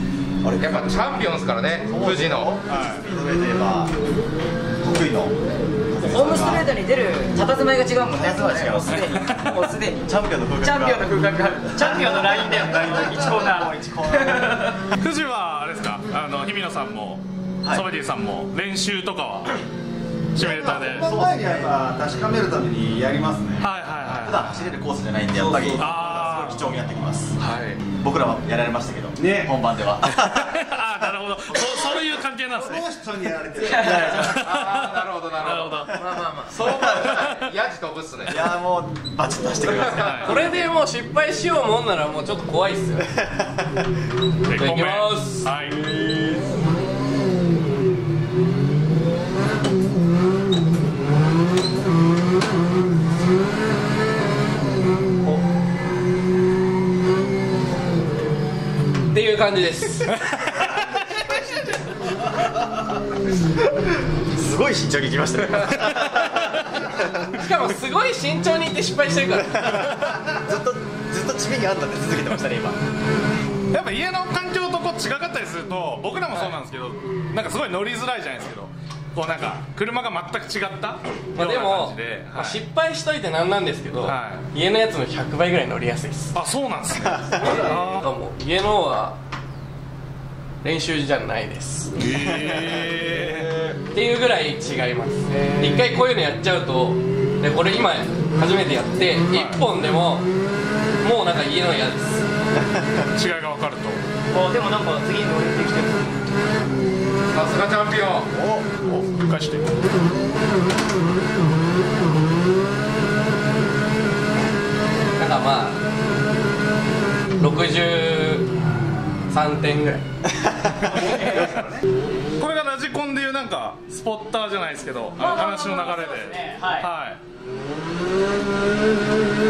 やっぱチャンピオンですからね、富士の。スピードウェイといえば得意のホームストレートに出る佇まいが違うもんねもうすでにもうすでにチャンピオンの風格チャンピオンの風格がある。チャンピオンのラインだよ1コーナーも1コーナー富士はあれですかあの日比野さんも、ソメディさんも練習とかはシミュレーターではい本番前にやっぱ確かめるためにやりますねはいはい普段走れるコースじゃないんでやっぱりすごいあー貴重にやってきます。はい。僕らはやられましたけど、ね。本番では。ああなるほど。そそういう関係なんですね。人にやられてる。ああ、なるほど、なるほど。なるほど。まあまあまあ。そうか、ヤジ飛ぶっすね。いやーもうバチッと走ってくれますね。これでもう失敗しようもんならもうちょっと怖いっすよ。でじゃあ行きます。はい感じです。すごい慎重に行きましたね。しかもすごい慎重にいって失敗してるから。ずっとずっと地味にあんだって続けてましたね今。やっぱ家の環境とこう違かったりすると僕らもそうなんですけどなんかすごい乗りづらいじゃないですけどこうなんか車が全く違ったまあでもはい。失敗しといてなんなんですけど、は家のやつの100倍ぐらい乗りやすいです。あそうなんですね。なんかもう家のは練習じゃないです。へっていうぐらい違います。一回こういうのやっちゃうとでこれ今初めてやって1本でももうなんか家の嫌ですえ違いが分かると。あでもなんか次に乗れてきてる。さすがチャンピオン。おお返して。なんかまあ63点ぐらい。これがラジコンでいうなんかスポッターじゃないですけど、あの話の流れで。すでね。はい。はい。